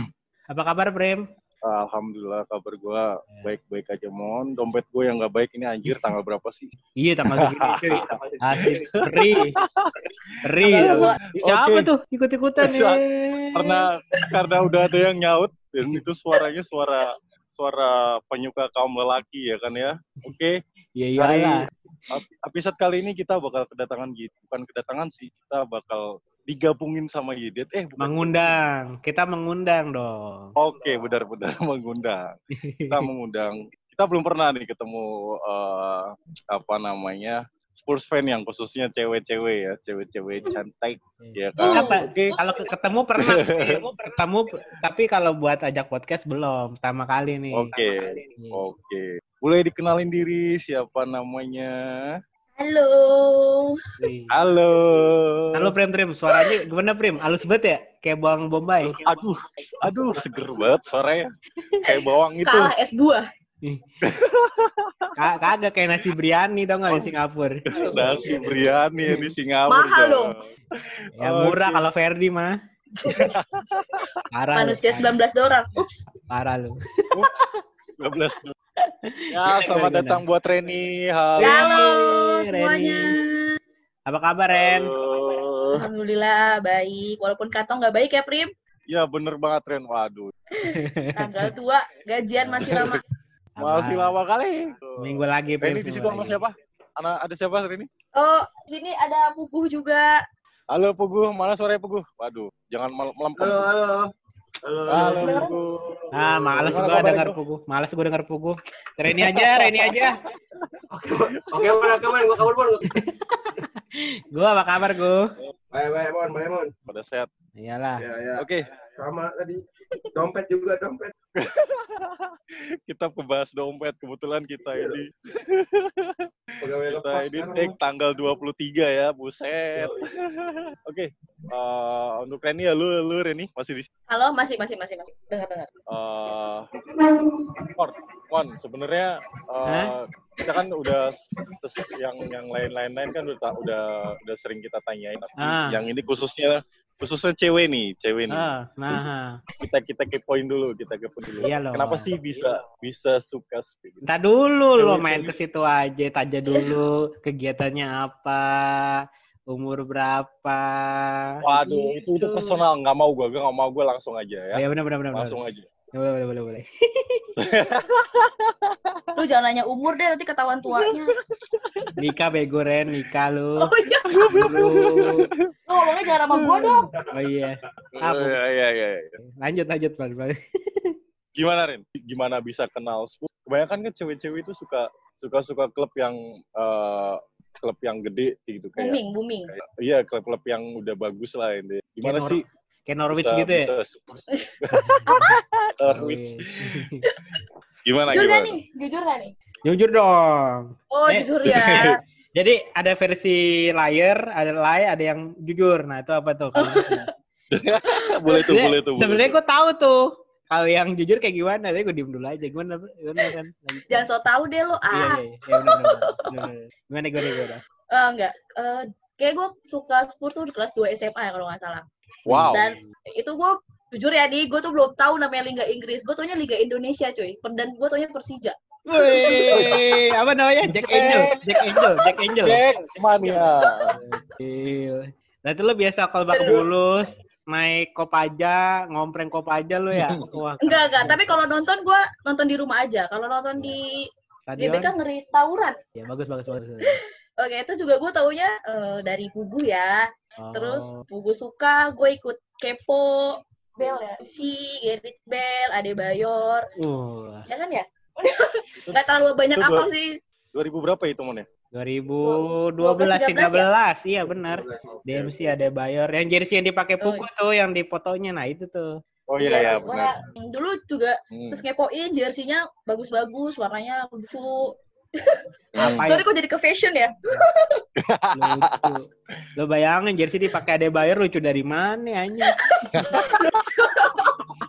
Apa kabar, Prem? alhamdulillah kabar gua baik-baik aja mon. Dompet gue yang nggak baik ini anjir tanggal berapa sih? Iya, tanggal segini, cuy. Asik, ri. Ri. Siapa tuh ikut-ikutan nih? Karena karena udah ada yang nyaut dan itu suaranya suara suara penyuka kaum lelaki ya kan ya. Oke, Iya, Hari iyalah. ep- episode kali ini kita bakal kedatangan gitu, bukan kedatangan sih, kita bakal digabungin sama Yidet. Eh, bukan. Mengundang. Kita mengundang dong. Oke, benar-benar mengundang. Kita mengundang. Kita belum pernah nih ketemu eh, apa namanya Spurs fan yang khususnya cewek-cewek ya, cewek-cewek cantik ya kan. Apa? Oke, Kalau ke- ketemu pernah, ketemu, tapi kalau buat ajak podcast belum. Pertama kali nih. oke, Iya. oke. Boleh dikenalin diri siapa namanya? Halo. Iya. Halo. Halo Prim Prim, suaranya gimana Prim? Halus banget ya? Kayak bawang bombay. Aduh, aduh, seger banget suaranya. Kayak bawang itu. Kalah es buah. Ka- Kagak kayak nasi biryani tau nggak di Singapura. Nasi biryani yang di Singapura. Mahal dong. Ya murah Oke. kalau Ferdi mah. parah lu, Manusia 19 dolar. Ups. parah lu. 12 Ya, selamat Gimana? datang buat Reni. Halo. Halo Reni. semuanya. Apa kabar Ren? Halo. Alhamdulillah baik. Walaupun kantong nggak baik ya Prim. Ya bener banget Ren. Waduh. Tanggal tua, gajian masih lama. Masih Aman. lama kali. Minggu lagi. Reni di situ sama siapa? Anak ada siapa Reni? Oh, sini ada Puguh juga. Halo Puguh, mana suaranya Puguh? Waduh, jangan mel- melempem. Halo, halo. Halo. Halo Halo. Puguh. Ah, gua kabarnya, denger Puguh? pugu. Males gua denger pugu. Reni aja, Reni aja. Oke, Mon, oke, Mon. Gua kabur, Mon. Gua apa kabar gua? Baik, baik, Mon. Baik, Mon. Pada sehat. Iyalah. Ya, ya. Oke, Sama tadi. Dompet juga, dompet. kita kebahas dompet. Kebetulan kita ini Pegawai kita ini take tanggal 23 ya, buset. Oke, eh, untuk Reni ya lu lu Reni masih di Halo, masih masih masih masih. Dengar dengar. eh Mon, Mon, sebenarnya eh, Hah? kita kan udah terus yang yang lain-lain lain kan udah udah udah sering kita tanyain. Tapi Ah. Yang ini khususnya khususnya cewek nih, cewek nih. Ah, nah. Kita kita kepoin dulu, kita kepoin dulu. Iya loh. Kenapa sih bisa bisa suka speed? Entar dulu lo Cewek- main ke situ aja, tanya dulu kegiatannya apa, umur berapa. Waduh, itu itu Gitu. personal, nggak mau gua, gua nggak mau gua langsung aja ya. Oh, ya benar benar benar. Langsung aja. Boleh boleh boleh boleh. Lu jangan nanya umur deh nanti ketahuan tuanya. Nikah bego Ren, nikah lu. Oh iya. Lu ngomongnya jangan sama gua dong. Oh iya. Apa? Iya, iya, iya. iya. Lanjut lanjut. Pan. Gimana Ren? Gimana bisa kenal? Kebanyakan kan cewek-cewek itu suka suka suka klub yang eh, klub yang gede gitu kayak Booming, booming. kayak- iya klub-klub yang udah bagus lah ini. Gimana Kayak sih Kayak Norwich bisa- gitu ya. bisa Spurs? Norwich. Oh, iya. Gimana Jujur gimana? nih? Jujur gak nih? Jujur dong. Oh, Eh. jujur ya. Jadi ada versi liar, ada lie, ada yang jujur. Nah itu apa tuh? boleh tuh, boleh tuh. Sebenarnya gue tahu tuh. Kalau yang jujur kayak gimana? Tapi gue diem dulu aja. Gimana? Gimana kan? Lanjut. Jangan so tau deh lu. Iya, Ah, iya, iya. Ya, bener, bener, bener, bener. Gimana, gimana, gimana? Eh, enggak. Eh, kayak gue suka Spurs tuh di kelas 2 SMA ya kalau nggak salah. Wow. Dan itu gue jujur ya nih, gue tuh belum tahu namanya Liga Inggris. Gue taunya Liga Indonesia cuy. Dan gue taunya Persija. Wih, apa namanya? Jack Angel, Jack Angel, Jack Angel. Cek mania. Gil. Berarti lo biasa kalau bak bulus, naik kopaja, ngompreng kopaja lo ya? Wah, Enggak, enggak. Tapi kalau nonton gue nonton di rumah aja. Kalau nonton di stadion. GBK ngeri tawuran. Ya, bagus, bagus, bagus. Oke, itu juga gue taunya eh, dari Pugu ya. Terus Oh. Pugu suka, gue ikut kepo. Bel ya, si Gerrit Bell, Ade Bayor, Uh, ya kan ya? Nggak terlalu banyak apa dua- sih. 2000 berapa itu Mon ya? 2012 13 iya benar. 12. DMC ada Bayor. Yang jersey yang dipakai Oh, Pugu tuh yang di fotonya. Nah, itu tuh. Oh iya ya, tuh, benar. pokoknya Dulu juga Hmm. terus ngepoin jersinya bagus-bagus, warnanya lucu. Apa Sorry kok jadi ke fashion ya? Lo bayangin jersey dipakai ada Bayor lucu dari mana anjing?